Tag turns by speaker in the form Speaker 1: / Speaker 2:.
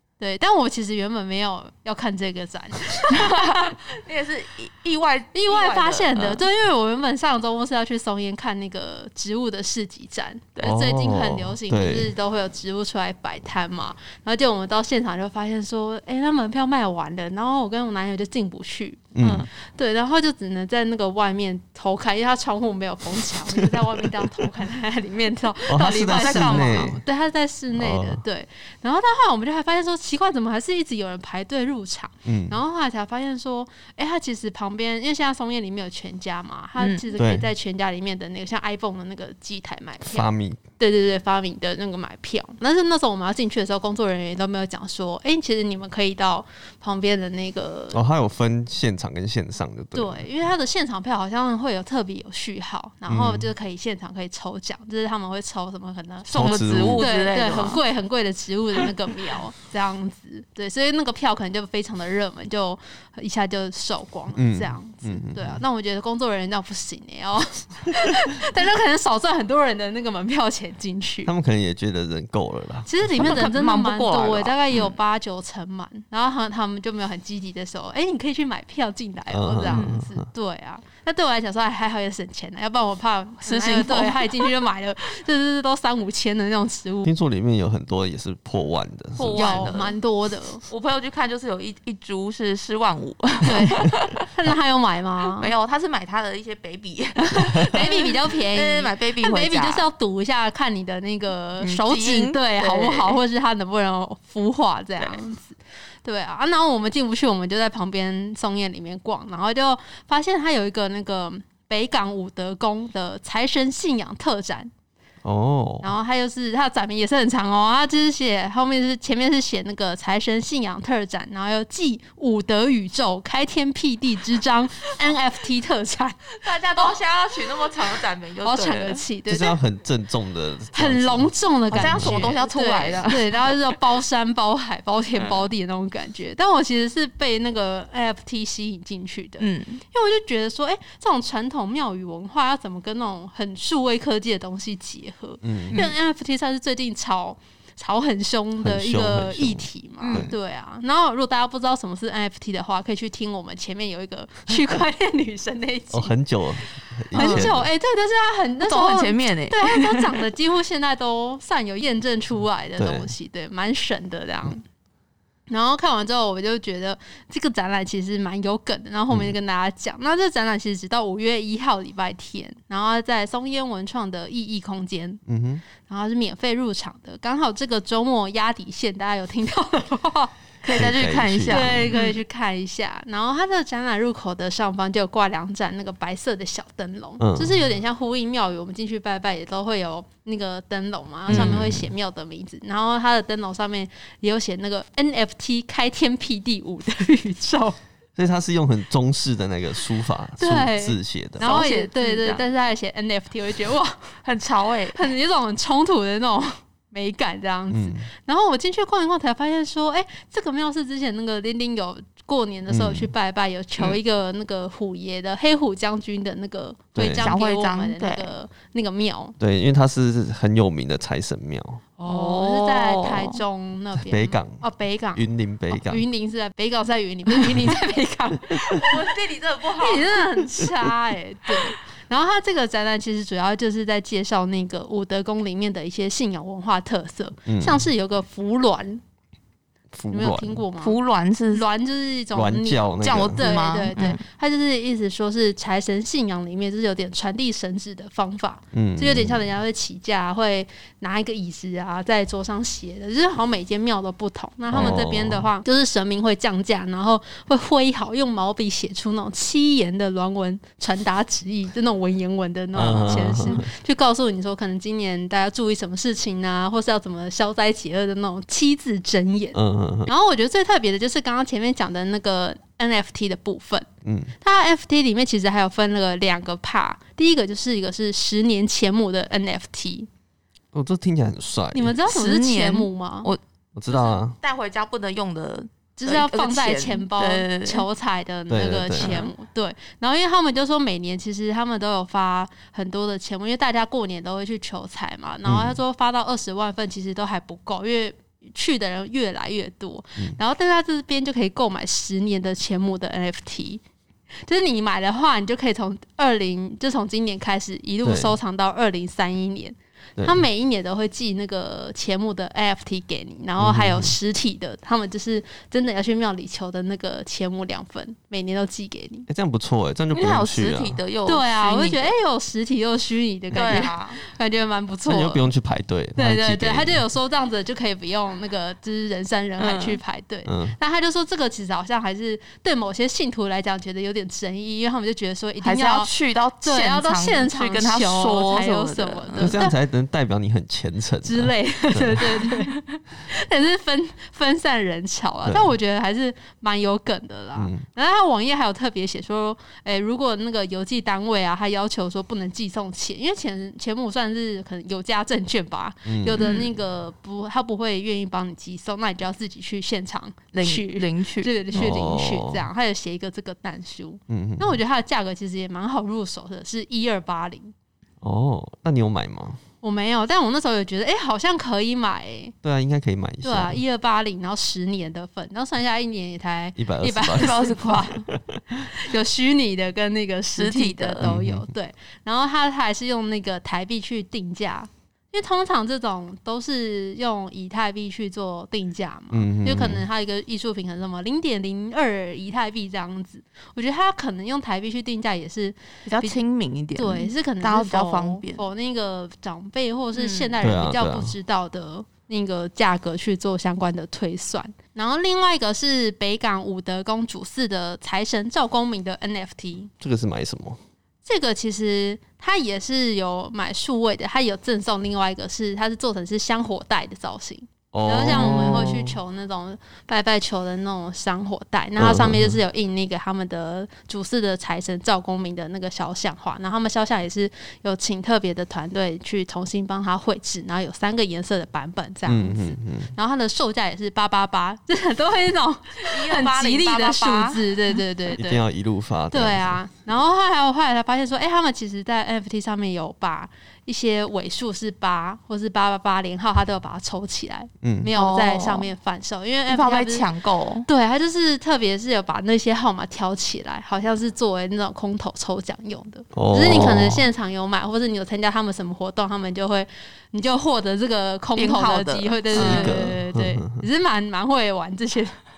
Speaker 1: 对，但我其实原本没有要看这个展，
Speaker 2: 你也是意意外
Speaker 1: 意外发现的，
Speaker 2: 嗯
Speaker 1: 对，因为我原本上周末是要去松烟看那个植物的市集展，
Speaker 2: 对
Speaker 1: 就最近很
Speaker 3: 哦
Speaker 1: 流行，就
Speaker 3: 对
Speaker 1: 是都会有植物出来摆摊嘛。然后就我们到现场就发现说，哎、那门票卖完了，然后我跟我男友就进不去，
Speaker 3: 嗯，
Speaker 1: 对，然后就只能在那个外面偷看，因为他窗户没有封起来，我们就在外面这样偷看，他在里面到
Speaker 3: 哦，
Speaker 1: 到
Speaker 3: 它
Speaker 1: 底
Speaker 3: 是
Speaker 1: 到底
Speaker 3: 在室
Speaker 1: 在干嘛
Speaker 3: 内。，
Speaker 1: 对，他是在室内的
Speaker 3: 哦，
Speaker 1: 对。然后到后来我们就还发现说，奇怪，怎么还是一直有人排队入场？
Speaker 3: 嗯，
Speaker 1: 然后后来才发现说，哎、它其实旁边，因为现在松叶里面有全家嘛，它
Speaker 2: 嗯
Speaker 1: 其实可以
Speaker 3: 对
Speaker 1: 在全家里面的那个像 iPhone 的那个机台买票，
Speaker 3: 发明
Speaker 1: 对对对，发明的那个买票。但是那时候我们要进去的时候，工作人员也都没有讲说，哎、其实你们可以到旁边的那个。
Speaker 3: 哦，它有分现场跟线上的，对了。
Speaker 1: 对，因为它的现场票好像会有特别有序号，然后
Speaker 3: 嗯
Speaker 1: 就是可以现场可以抽奖，就是他们会抽什么可能
Speaker 2: 送的
Speaker 3: 植
Speaker 2: 植
Speaker 3: 物
Speaker 2: 物之
Speaker 1: 对
Speaker 2: 类
Speaker 1: 对，
Speaker 2: 的
Speaker 1: 很
Speaker 2: 嘛，
Speaker 1: 贵很贵的植物的那个 苗这样子，对，所以那个票可能就非常的热门，就一下就售光了
Speaker 3: 嗯
Speaker 1: 这样子，
Speaker 3: 嗯嗯
Speaker 1: 对啊。那我觉得工作人员那不行哎、哦， 但就可能少赚很多人的那个门票钱进去
Speaker 3: 他。们可能也觉得人够了啦。
Speaker 1: 其实里面人真的
Speaker 2: 他们可能忙
Speaker 1: 蛮
Speaker 2: 不过来
Speaker 1: 多、欸
Speaker 2: 吧
Speaker 3: 啊
Speaker 1: 大概有八九成满，然后他他们就没有很积极的时候，哎、你可以去买票进来哦
Speaker 3: 嗯，
Speaker 1: 这样子，对啊。那对我来讲说哎还好也省钱啊，要不然我怕
Speaker 2: 失心
Speaker 1: 哎
Speaker 2: 疯
Speaker 1: 对，他一进去就买了， 就是都三五千的那种食物，
Speaker 3: 听说里面有很多也是破万的，是不
Speaker 2: 破
Speaker 3: 是
Speaker 2: 万
Speaker 1: 有
Speaker 2: 的
Speaker 1: 哦蛮多的，
Speaker 2: 我朋友去看，就是有一一株是四万五，
Speaker 1: 嗯对，但是他有买吗？
Speaker 2: 没有，他是买他的一些 baby，
Speaker 1: ，baby 比较 便
Speaker 2: 嗯，
Speaker 1: 宜。
Speaker 2: 买 baby
Speaker 1: 但
Speaker 2: 回
Speaker 1: 哎 baby
Speaker 2: 家，
Speaker 1: 就是要赌一下，看你的那个
Speaker 2: 嗯
Speaker 1: 手
Speaker 2: 基
Speaker 1: 指
Speaker 2: 因
Speaker 1: 对
Speaker 2: 对
Speaker 1: 好不好，或者是它能不能孵化这样子。对啊，啊然后我们进不去，我们就在旁边松叶里面逛，然后就发现它有一个那个北港武德宫的财神信仰特展，
Speaker 3: 哦，
Speaker 1: 然后它又是它的展名也是很长哦，它就是写后面是前面是写那个财神信仰特展，然后又祭武德宇宙开天辟地之 章 NFT 特展，
Speaker 2: 大家都想要取那么长的展名就
Speaker 1: 好
Speaker 2: 对
Speaker 1: 喘
Speaker 2: 了
Speaker 1: 哦个。气，
Speaker 3: 就
Speaker 1: 对，
Speaker 3: 是要很郑重的，
Speaker 1: 很隆重的感
Speaker 2: 好
Speaker 1: 觉，
Speaker 2: 像什么东西要出来嗯了
Speaker 1: 对，对 然后就是包山包海、包天包地的那种感觉。但我其实是被那个 NFT 吸引进去的，
Speaker 2: 嗯，
Speaker 1: 因为我就觉得说，哎、这种传统庙宇文化要怎么跟那种很数位科技的东西结合？
Speaker 3: 嗯
Speaker 1: 因为 NFT 算是最近炒炒很凶的一个
Speaker 3: 很凶很凶
Speaker 1: 议题嘛
Speaker 2: 嗯，
Speaker 1: 对啊。然后如果大家不知道什么是 NFT 的话，可以去听我们前面有一个区 块链女神那一集，
Speaker 3: 哦，很久了，以前
Speaker 1: 很久哎、对，但是它很那欸时
Speaker 2: 走
Speaker 1: 候
Speaker 2: 很前面呢、
Speaker 1: 对，它都长得几乎现在都算有验证出来的东西，对，蛮神的这
Speaker 3: 嗯
Speaker 1: 样。然后看完之后，我就觉得这个展览其实蛮有梗的。然后后
Speaker 3: 嗯
Speaker 1: 面就跟大家讲，那这展览其实直到五月一号礼拜天，然后在松烟文创的意义空间，
Speaker 3: 嗯哼，
Speaker 1: 然后是免费入场的。刚好这个周末压底线，大家有听到的话，
Speaker 2: 可以再去看一下。
Speaker 1: 对，可以去看一下。然后它的展览入口的上方就有挂两盏那个白色的小灯笼，
Speaker 3: 嗯
Speaker 1: 就是有点像呼应庙宇，我们进去拜拜也都会有那个灯笼嘛，
Speaker 2: 嗯
Speaker 1: 上面会写庙的名字。然后它的灯笼上面也有写那个 NFT 开天辟地五的 宇宙，
Speaker 3: 所以他是用很中式的那个书法数
Speaker 1: 对
Speaker 3: 字写的，
Speaker 1: 然
Speaker 2: 手
Speaker 1: 后也
Speaker 2: 写字
Speaker 1: 对
Speaker 2: 这
Speaker 1: 对
Speaker 2: 样，
Speaker 1: 但是它也写 NFT，我就觉得哇，
Speaker 2: 很潮哎、
Speaker 1: 很有一种很冲突的那种美感这样子。
Speaker 3: 嗯，
Speaker 1: 然后我进去逛一逛，才发现说，哎、这个庙是之前那个丁丁有过年的时候
Speaker 3: 嗯
Speaker 1: 去拜拜，有求一个那个虎爷的、黑虎将军的那个徽
Speaker 3: 对
Speaker 2: 小
Speaker 1: 章
Speaker 2: 徽
Speaker 1: 给我
Speaker 2: 章
Speaker 1: 们的那
Speaker 2: 对
Speaker 1: 个那个庙，
Speaker 3: 对，因为他是很有名的财神庙，
Speaker 1: 哦，是在台中那边
Speaker 3: 北
Speaker 1: 吗
Speaker 3: 港
Speaker 1: 哦，北港。
Speaker 3: 云林北港
Speaker 1: 哦，云林是在北港，是在云林，不是云林在北 港，地
Speaker 2: 我地理真的不好。
Speaker 1: 理真的很差哎、 对，然后它这个展览其实主要就是在介绍那个武德宫里面的一些信仰文化特色，
Speaker 3: 嗯
Speaker 1: 像是有个服鸾，
Speaker 3: 服
Speaker 1: 你们有听
Speaker 3: 软
Speaker 1: 过吗？
Speaker 2: 服鸾是
Speaker 1: 鸾就是一种
Speaker 3: 软教
Speaker 1: 鸟
Speaker 3: 那
Speaker 2: 教
Speaker 3: 个，
Speaker 2: 字
Speaker 1: 对
Speaker 2: 吗
Speaker 1: 对对
Speaker 2: 嗯，
Speaker 1: 他就是意思说是财神信仰里面就是有点传递神旨的方法，
Speaker 3: 嗯
Speaker 1: 就有点像人家会起驾，会拿一个椅子啊在桌上写的，就是好像每间庙都不同。那他们这边的话，
Speaker 3: 哦
Speaker 1: 就是神明会降价，然后会挥毫用毛笔写出那种七言的鸾文传达旨意，就那种文言文的那种前诗
Speaker 3: 嗯嗯嗯，
Speaker 1: 就告诉你说可能今年大家注意什么事情啊，或是要怎么消灾解厄的那种七字真言。
Speaker 3: 嗯嗯嗯
Speaker 1: 然后我觉得最特别的就是刚刚前面讲的那个 NFT 的部分，
Speaker 3: 嗯，
Speaker 1: 它 NFT 里面其实还有分那个两个 part，第一个就是一个是十年前母的 NFT，
Speaker 3: 哦，这听起来很帅，
Speaker 1: 你们知道什么是
Speaker 2: 十年
Speaker 1: 前母吗
Speaker 2: 我？
Speaker 3: 我知道啊，
Speaker 2: 带回家不能用的，
Speaker 1: 就是
Speaker 2: 呃
Speaker 1: 要放在钱包
Speaker 2: 对对对对
Speaker 1: 求财的那个
Speaker 3: 对对对
Speaker 1: 钱母，对。然后因为他们就说每年其实他们都有发很多的钱母，因为大家过年都会去求财嘛。然
Speaker 3: 嗯
Speaker 1: 后他说发到二十万份其实都还不够，因为去的人越来越多。
Speaker 3: 嗯
Speaker 1: 然后但是他这边就可以购买十年的钱母的 NFT。就是你买的话，你就可以从二零，就从今年开始一路
Speaker 3: 对
Speaker 1: 收藏到二零三一年。
Speaker 3: 对
Speaker 1: 他每一年都会寄那个钱母的 NFT 给你，然后还
Speaker 3: 嗯
Speaker 1: 有实体的，他们就是真的要去庙里求的那个钱母两份，每年都寄给你。
Speaker 3: 哎，这样不错哎，这样就
Speaker 2: 因
Speaker 3: 不
Speaker 2: 为
Speaker 3: 用
Speaker 2: 它有
Speaker 3: 去
Speaker 2: 实
Speaker 3: 了
Speaker 2: 体，的又有
Speaker 1: 对啊，
Speaker 2: 虚
Speaker 1: 我
Speaker 2: 拟
Speaker 1: 就觉得哎、
Speaker 2: 的
Speaker 1: 有实体又有虚拟的
Speaker 2: 对
Speaker 1: 感觉，
Speaker 2: 啊，
Speaker 1: 感觉蛮不错
Speaker 3: 那你就不
Speaker 1: 的。
Speaker 3: 用去排队，
Speaker 1: 对
Speaker 3: 它
Speaker 1: 对
Speaker 3: 寄给
Speaker 1: 对，
Speaker 3: 你
Speaker 1: 他就有说这样子就可以不用那个就是人山人海去排队。
Speaker 3: 嗯，
Speaker 1: 那他就说，这个其实好像还是对某些信徒来讲觉得有点争议，因为他们就觉得说一
Speaker 2: 还
Speaker 1: 定
Speaker 2: 是要去到
Speaker 1: 对
Speaker 2: 现
Speaker 1: 要到
Speaker 2: 场
Speaker 1: 现
Speaker 2: 去
Speaker 1: 场
Speaker 2: 跟他
Speaker 1: 求
Speaker 2: 说
Speaker 1: 才有
Speaker 2: 什
Speaker 1: 什
Speaker 2: 么
Speaker 1: 么
Speaker 2: 的
Speaker 1: 的
Speaker 3: 就这样才能代表你很虔诚啊
Speaker 1: 呃之，类的， 对对对，但是分分散人潮啊
Speaker 3: 对。
Speaker 1: 但我觉得还是蛮有梗的啦。
Speaker 3: 嗯，
Speaker 1: 然后他网页还有特别写说，诶、如果那个邮寄单位啊，他要求说不能寄送钱，因为钱钱母算是可能有价证券吧，
Speaker 3: 嗯
Speaker 1: 有的那个不，他不会愿意帮你寄送，那你就要自己去现场
Speaker 2: 领
Speaker 1: 去
Speaker 2: 领取，
Speaker 1: 这个去领取
Speaker 3: 哦
Speaker 1: 这样。他有写一个这个单书，
Speaker 3: 嗯
Speaker 1: 那
Speaker 3: 嗯，
Speaker 1: 我觉得它的价格其实也蛮好入手的，是一二八零。
Speaker 3: 哦，那你有买吗？
Speaker 1: 我没有，但我那时候有觉得，诶，好像可以买、诶
Speaker 3: 对啊，应该可以买一
Speaker 1: 对啊，
Speaker 3: 下，
Speaker 1: 一二八零，然后十年的份，然后算下来一年也才
Speaker 3: 一百二
Speaker 1: 一
Speaker 3: 十
Speaker 1: 百
Speaker 3: 八，
Speaker 1: 二十块，有虚拟的跟那个实体的
Speaker 2: 实体的
Speaker 1: 都
Speaker 3: 嗯
Speaker 1: 有。对，然后它还是用那个台币去定价，因为通常这种都是用以太币去做定价嘛。
Speaker 3: 嗯，嗯
Speaker 1: 就可
Speaker 3: 嗯
Speaker 1: 能它一个艺术品可能什么零点零二以太币这样子，我觉得它可能用台币去定价也是
Speaker 2: 比较亲民一点，
Speaker 1: 对，，是可能
Speaker 2: 大家
Speaker 1: 是
Speaker 2: 比较
Speaker 1: for-
Speaker 2: 方便
Speaker 1: for 那个长辈或者是
Speaker 2: 嗯
Speaker 1: 现代
Speaker 3: 对
Speaker 1: 人
Speaker 3: 啊
Speaker 1: 比
Speaker 3: 对
Speaker 1: 较
Speaker 3: 啊
Speaker 1: 不知道的那个价格去做相关的推算。然后另外一个是北港武德宫主祀的财神赵公明的 NFT，
Speaker 3: 这个是买什么？
Speaker 1: 这个其实它也是有买数位的，它有赠送另外一个是它是做成是香火袋的造型，然
Speaker 3: 哦
Speaker 1: 后像我们会去求那种拜拜求的那种香火袋，
Speaker 3: 嗯
Speaker 1: 那它上面就是有印那个他们的主事的财神赵公明的那个肖像画，然后他们肖像也是有请特别的团队去重新帮他绘制，然后有三个颜色的版本这样子，
Speaker 3: 嗯，
Speaker 1: 然后它的售价也是八八八， 这很多那种很吉利的数字，对对 对
Speaker 3: 一
Speaker 1: 对
Speaker 3: 定。要一路发。
Speaker 1: 对，啊，然后他还有后来才发现说，哎、他们其实在 NFT 上面有把一些尾数是八或是八八八零号，他都有把它抽起来，
Speaker 3: 嗯
Speaker 1: 没有在上面贩售，因为
Speaker 2: 怕被
Speaker 1: NFT 它不是。
Speaker 2: 抢购。
Speaker 1: 对，他就是特别是有把那些号码挑起来，好像是作为那种空头抽奖用的。
Speaker 3: 哦
Speaker 1: 只是你可能现场有买，或者你有参加他们什么活动，他们就会你就获得这个空
Speaker 2: 编号的
Speaker 1: 头的机会。对对
Speaker 3: 资
Speaker 1: 对
Speaker 3: 格
Speaker 1: 对对对，你是蛮蛮会玩这些